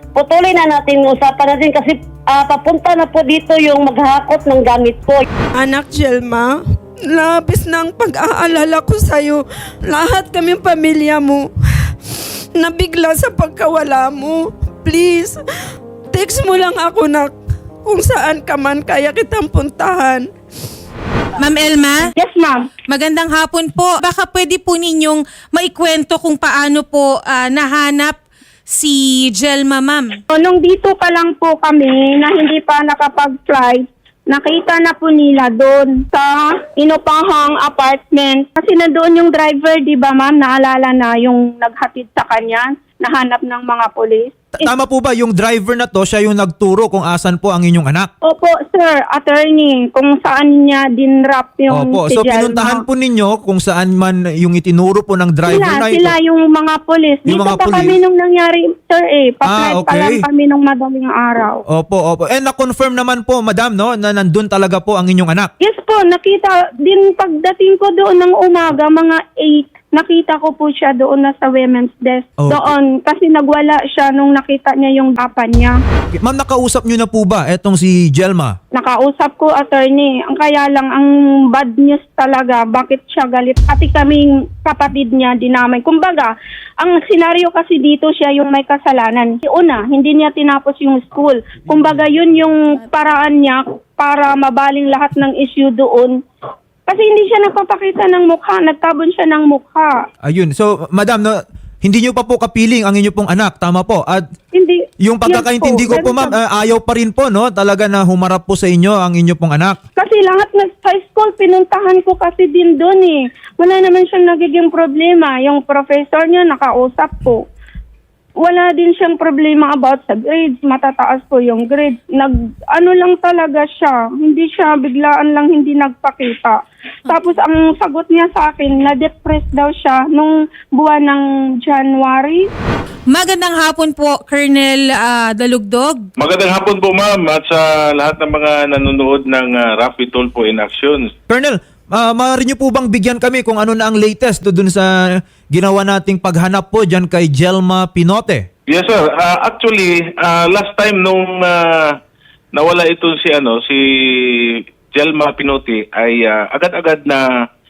putulin na natin yung usapan natin kasi ah, papunta na po dito yung maghakot ng gamit ko. Anak Jelma, labis na ang pag-aalala ko sa'yo. Lahat kaming pamilya mo. Nabigla sa pagkawala mo. Please, text mo lang ako na kung saan ka man kaya kitang puntahan. Ma'am Elma, Yes, ma'am. magandang hapon po. Baka pwede po ninyong maikwento kung paano po ah, nahanap si Jelma, ma'am. So, nung dito pa lang po kami na hindi pa nakapag-flight, nakita na po nila doon sa inupahang apartment. Kasi nandoon yung driver, di ba ma'am, naalala na yung naghatid sa kanya, nahanap ng mga polis. Tama po ba yung driver na to, siya yung nagturo kung asan po ang inyong anak? Opo, sir, attorney, kung saan niya dinrap yung Opo, si so Jelma. pinuntahan po ninyo kung saan man yung itinuro po ng driver Sila, na ito. sila yung mga polis. Yung Dito mga pa polis? kami nung nangyari, sir eh. Pa-flight Ah, pa lang okay. kami nung madaling araw. Opo, opo. Eh, na-confirm naman po, madam, no, na nandun talaga po ang inyong anak. Yes po, nakita din pagdating ko doon ng umaga, mga 8, nakita ko po siya doon na sa women's desk. Okay. Doon, kasi nagwala siya nung nakita niya yung apan niya. Okay. Ma'am, nakausap nyo na po ba etong si Jelma? Nakausap ko, attorney. Ang kaya lang, ang bad news talaga, bakit siya galit? Pati kaming kapatid niya dinamay. Kumbaga, ang senaryo kasi dito siya yung may kasalanan. Una, hindi niya tinapos yung school. Kumbaga, yun yung paraan niya para mabaling lahat ng issue doon. Kasi hindi siya nagpapakita ng mukha, nagtabon siya ng mukha. Ayun. So, madam, no, hindi nyo pa po kapiling ang inyo pong anak. Tama po. At Hindi. yung pagkakaintindi ko po, ma'am, ah, ayaw pa rin po, no? Talaga na humarap po sa inyo ang inyo pong anak. Kasi lahat ng high school, pinuntahan ko kasi din doon eh. Wala naman siyang nagiging problema. Yung professor niya, nakausap ko. Wala din siyang problema about sa grades. Matataas po yung grades. Nag, ano lang talaga siya. Hindi siya biglaan lang hindi nagpakita. Tapos ang sagot niya sa akin, na-depress daw siya nung buwan ng January. Magandang hapon po, Colonel ah, Dalugdog. Magandang hapon po ma'am at sa lahat ng mga nanonood ng uh, Rapid Tulpo in Action. Colonel, uh, maaari nyo po bang bigyan kami kung ano na ang latest doon sa ginawa nating paghanap po dyan kay Jelma Pinote? Yes sir, Ah, actually ah, last time nung ah, nawala ito si ano si Jelma Pinotti ay ah, agad-agad na